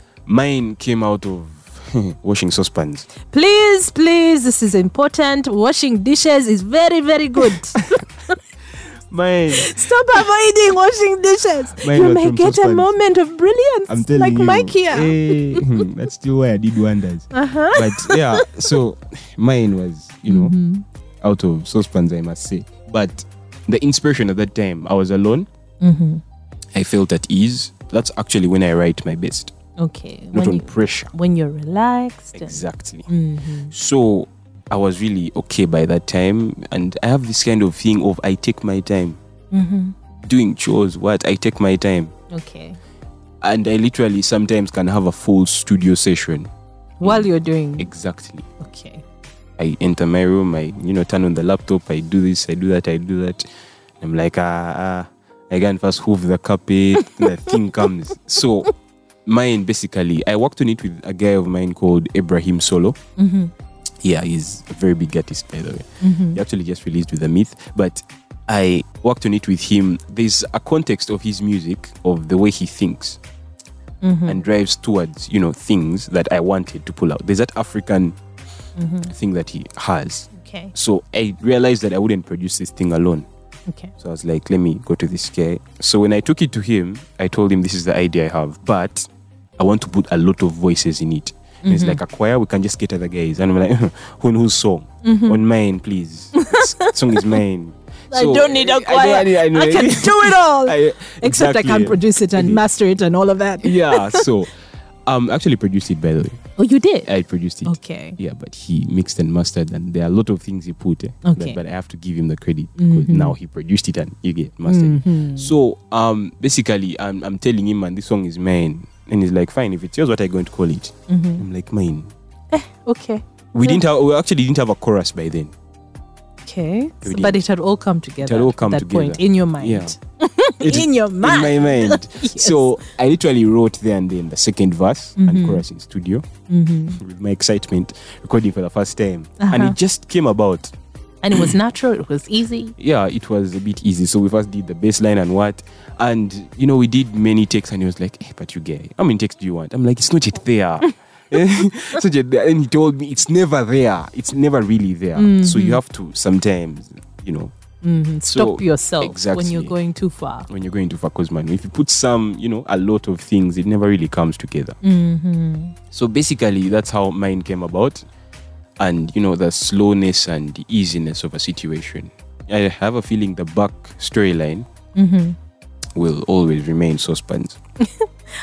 mine came out of washing saucepans. Please, please, this is important. Washing dishes is very, very good. Mine. Stop avoiding washing dishes. Mine you was may from get a Tospan. moment of brilliance, I'm telling like you. Mike here. Uh-huh. eh, hmm, that's still why I did wonders. But yeah, so mine was, you know, Mm-hmm. out of saucepans, I must say. But the inspiration at that time, I was alone. Mm-hmm. I felt at ease. That's actually when I write my best, Okay. not When, on you, pressure. when you're relaxed. and- Exactly. So I was really okay by that time. And I have this kind of thing of I take my time. Doing chores, what? I take my time. Okay. And I literally sometimes can have a full studio session. While you're doing. Exactly. Okay. I enter my room, I, you know, turn on the laptop, I do this, I do that, I do that. I'm like, ah, ah. I can first hoof the carpet, the thing comes. So, mine basically, I worked on it with a guy of mine called Ibrahim Solo. Mm-hmm. Yeah, he's a very big artist, by the way. He actually just released with The Myth, but I worked on it with him. There's a context of his music, of the way he thinks and drives towards you know things that I wanted to pull out. There's that African thing that he has. Okay. So I realized that I wouldn't produce this thing alone. Okay. So I was like, let me go to this guy. So when I took it to him, I told him this is the idea I have, but I want to put a lot of voices in it. And Mm-hmm. it's like a choir, we can just get other guys. And I'm like, who and whose song? On mine, please. This song is mine. Mm-hmm. I So, don't need a choir. I, don't- I need- I know. I can do it all. I- Except I exactly. can't produce it and master it and all of that. yeah, so um actually produced it by the way. Oh, you did? I produced it. Okay. Yeah, but he mixed and mastered, and there are a lot of things he put. eh, that- Okay. Mm-hmm. but I have to give him the credit because now he produced it and you get mastered. it. So um, basically, I'm, I'm telling him, and this song is mine. And he's like, fine, if it's yours, what are you going to call it? Mm-hmm. I'm like, mine. Okay. We didn't have, we actually didn't have a chorus by then. Okay. We did. but it had all come together. all come at that point together. in your mind. Yeah. in your mind. In my mind. So I literally wrote there and then the second verse Mm-hmm. and chorus in studio with my excitement, recording for the first time. And Uh-huh. it just came about. and it was natural. It was easy. Yeah, it was a bit easy. So we first did the bass line and what. And, you know, we did many takes and he was like, hey, but you guy, how many takes do you want? I'm like, it's not yet there. it's not yet there. And he told me, it's never there. It's never really there. So you have to sometimes, you know, Mm-hmm. Stop So, yourself when you're exactly. going too far. when you're going to Fakosman, if you put some, you know, a lot of things, it never really comes together. Mm-hmm. So basically, that's how mine came about. And, you know, the slowness and the easiness of a situation. I have a feeling the back storyline Mm-hmm. will always remain suspense.